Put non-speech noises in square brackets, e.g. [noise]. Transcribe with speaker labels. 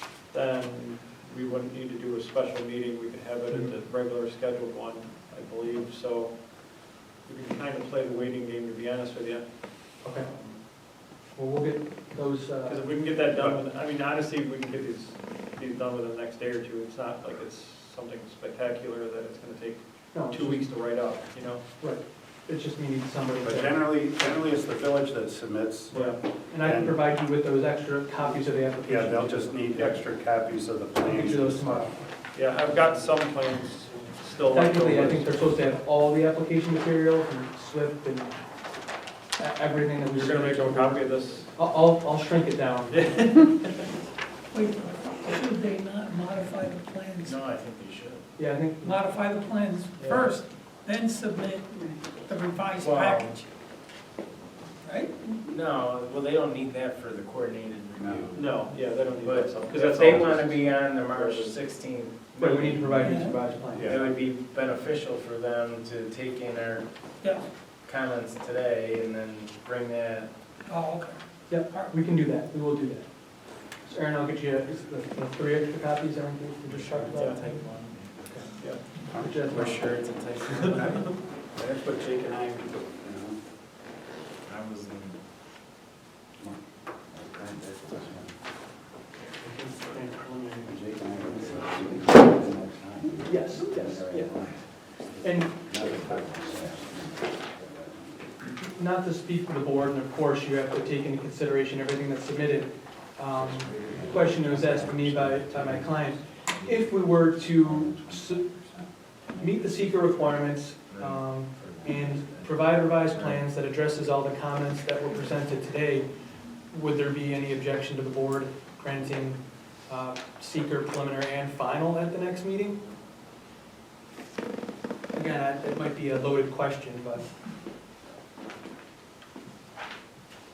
Speaker 1: then we wouldn't need to do a special meeting, we could have it at the regular scheduled one, I believe, so we can kind of play the waiting game, to be honest with you.
Speaker 2: Okay, well, we'll get those,
Speaker 1: Because
Speaker 2: uh,
Speaker 1: if we can get that done, with- I mean, honestly, if we can get these, these done within the next day or two, it's not like it's something spectacular that it's gonna take
Speaker 2: no,
Speaker 1: two weeks to write up, you know?
Speaker 2: right, it's just me needing somebody
Speaker 3: But
Speaker 2: to,
Speaker 3: generally, generally it's the village that submits.
Speaker 1: Yeah.
Speaker 2: and I can provide you with those extra copies of the application.
Speaker 3: Yeah, they'll just need extra copies of the
Speaker 2: I'll get
Speaker 3: plans.
Speaker 2: you those tomorrow.
Speaker 1: Yeah, I've got some plans still left
Speaker 2: Technically, I think
Speaker 1: over.
Speaker 2: they're supposed to have all the application material from SWIFT and e- everything that we.
Speaker 1: You're gonna make a
Speaker 2: submitted.
Speaker 1: copy of this?
Speaker 2: I'll, I'll, I'll shrink it down.
Speaker 4: Wait, should they not modify the plans?
Speaker 5: No, I think they should.
Speaker 2: Yeah, I think,
Speaker 4: Modify the plans
Speaker 1: Yeah.
Speaker 4: first, then submit the revised
Speaker 5: Wow.
Speaker 4: package. Right?
Speaker 5: No, well, they don't need that for the coordinated review.
Speaker 1: No, yeah, they don't need that stuff.
Speaker 5: But
Speaker 1: 'cause
Speaker 5: if
Speaker 1: that's
Speaker 5: they
Speaker 1: all-
Speaker 5: wanna be on the March sixteenth,
Speaker 2: but we need to provide you with revised plans.
Speaker 5: it would be beneficial for them to take in our
Speaker 4: Yeah.
Speaker 5: comments today and then bring that
Speaker 4: Oh, okay.
Speaker 2: Yep, we can do that, we will do that. So Aaron, I'll get you is the the three extra copies, everything we just talked
Speaker 5: to
Speaker 2: about.
Speaker 5: type one.
Speaker 2: Just-
Speaker 5: We're sure it's a type one.
Speaker 3: That's what Jake and [laughs] I would do, you
Speaker 5: I was in.
Speaker 3: know?
Speaker 2: Yes, yes, yeah. And not to speak for the board, and of course, you have to take into consideration everything that's submitted. Um, the Question that was asked to me by, by my client, if we were to su- meet the seeker requirements, um, and provide revised plans that addresses all the comments that were presented today, would there be any objection to the board granting uh, seeker preliminary and final at the next meeting? Again, I- it might be a loaded question, but